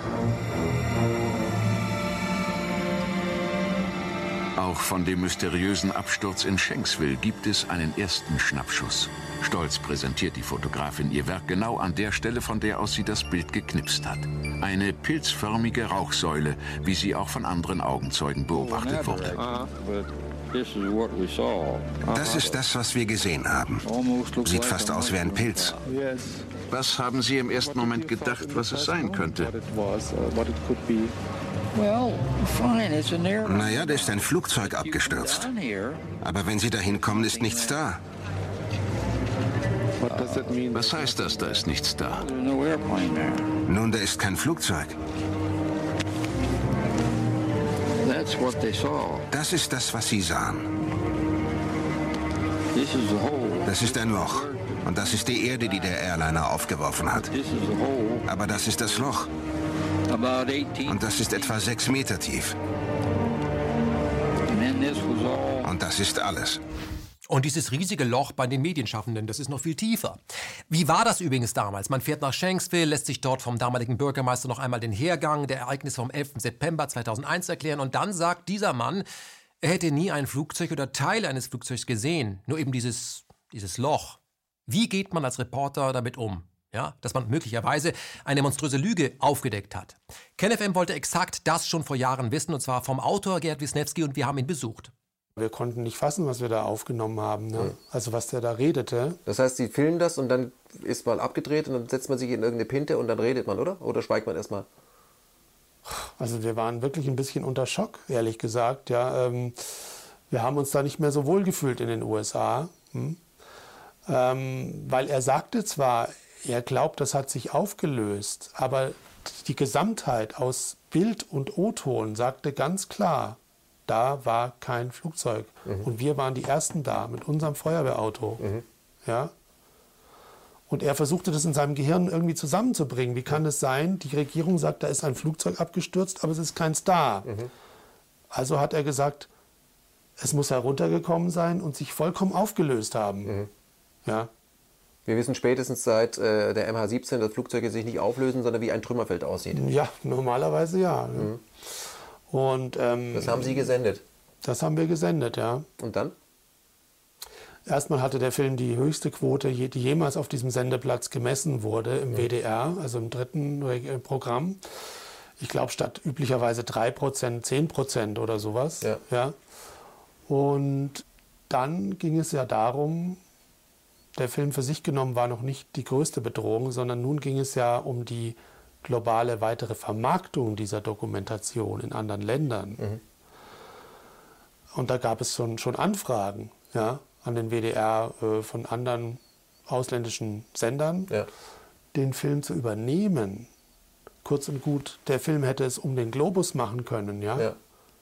Auch von dem mysteriösen Absturz in Shanksville gibt es einen ersten Schnappschuss. Stolz präsentiert die Fotografin ihr Werk genau an der Stelle, von der aus sie das Bild geknipst hat. Eine pilzförmige Rauchsäule, wie sie auch von anderen Augenzeugen beobachtet wurde. Das ist das, was wir gesehen haben. Sieht fast aus wie ein Pilz. Was haben Sie im ersten Moment gedacht, was es sein könnte? Naja, da ist ein Flugzeug abgestürzt. Aber wenn Sie dahin kommen, ist nichts da. Was heißt das, da ist nichts da? Nun, da ist kein Flugzeug. Das ist das, was Sie sahen. Das ist ein Loch. Und das ist die Erde, die der Airliner aufgeworfen hat. Aber das ist das Loch. Und das ist etwa sechs Meter tief. Und das ist alles. Und dieses riesige Loch bei den Medienschaffenden, das ist noch viel tiefer. Wie war das übrigens damals? Man fährt nach Shanksville, lässt sich dort vom damaligen Bürgermeister noch einmal den Hergang der Ereignisse vom 11. September 2001 erklären und dann sagt dieser Mann, er hätte nie ein Flugzeug oder Teile eines Flugzeugs gesehen, nur eben dieses, dieses Loch. Wie geht man als Reporter damit um? Ja, dass man möglicherweise eine monströse Lüge aufgedeckt hat. KenFM wollte exakt das schon vor Jahren wissen, und zwar vom Autor Gerd Wisniewski, und wir haben ihn besucht. Wir konnten nicht fassen, was wir da aufgenommen haben. Ne? Hm. Also was der da redete. Das heißt, Sie filmen das und dann ist mal abgedreht und dann setzt man sich in irgendeine Pinte und dann redet man, oder? Oder schweigt man erstmal? Also wir waren wirklich ein bisschen unter Schock, ehrlich gesagt. Ja, ähm, wir haben uns da nicht mehr so wohl gefühlt in den USA. Hm? Ähm, weil er sagte zwar, er glaubt, das hat sich aufgelöst, aber die Gesamtheit aus Bild und O-Ton sagte ganz klar, da war kein Flugzeug. Mhm. Und wir waren die Ersten da mit unserem Feuerwehrauto. Mhm. Ja? Und er versuchte das in seinem Gehirn irgendwie zusammenzubringen. Wie kann es sein, die Regierung sagt, da ist ein Flugzeug abgestürzt, aber es ist keins da. Mhm. Also hat er gesagt, es muss heruntergekommen sein und sich vollkommen aufgelöst haben. Mhm. Ja. Wir wissen spätestens seit äh, der MH17, dass Flugzeuge sich nicht auflösen, sondern wie ein Trümmerfeld aussieht. Ja, normalerweise ja. Mhm. Und, ähm, das haben Sie gesendet? Das haben wir gesendet, ja. Und dann? Erstmal hatte der Film die höchste Quote, die jemals auf diesem Sendeplatz gemessen wurde im WDR, also im dritten äh, Programm. Ich glaube, statt üblicherweise 3%, 10% oder sowas. Ja. ja. Und dann ging es ja darum, der Film für sich genommen war noch nicht die größte Bedrohung, sondern nun ging es ja um die globale weitere Vermarktung dieser Dokumentation in anderen Ländern. Mhm. Und da gab es schon, schon Anfragen. Ja, an den WDR äh, von anderen ausländischen Sendern, ja. den Film zu übernehmen. Kurz und gut, der Film hätte es um den Globus machen können, ja. ja.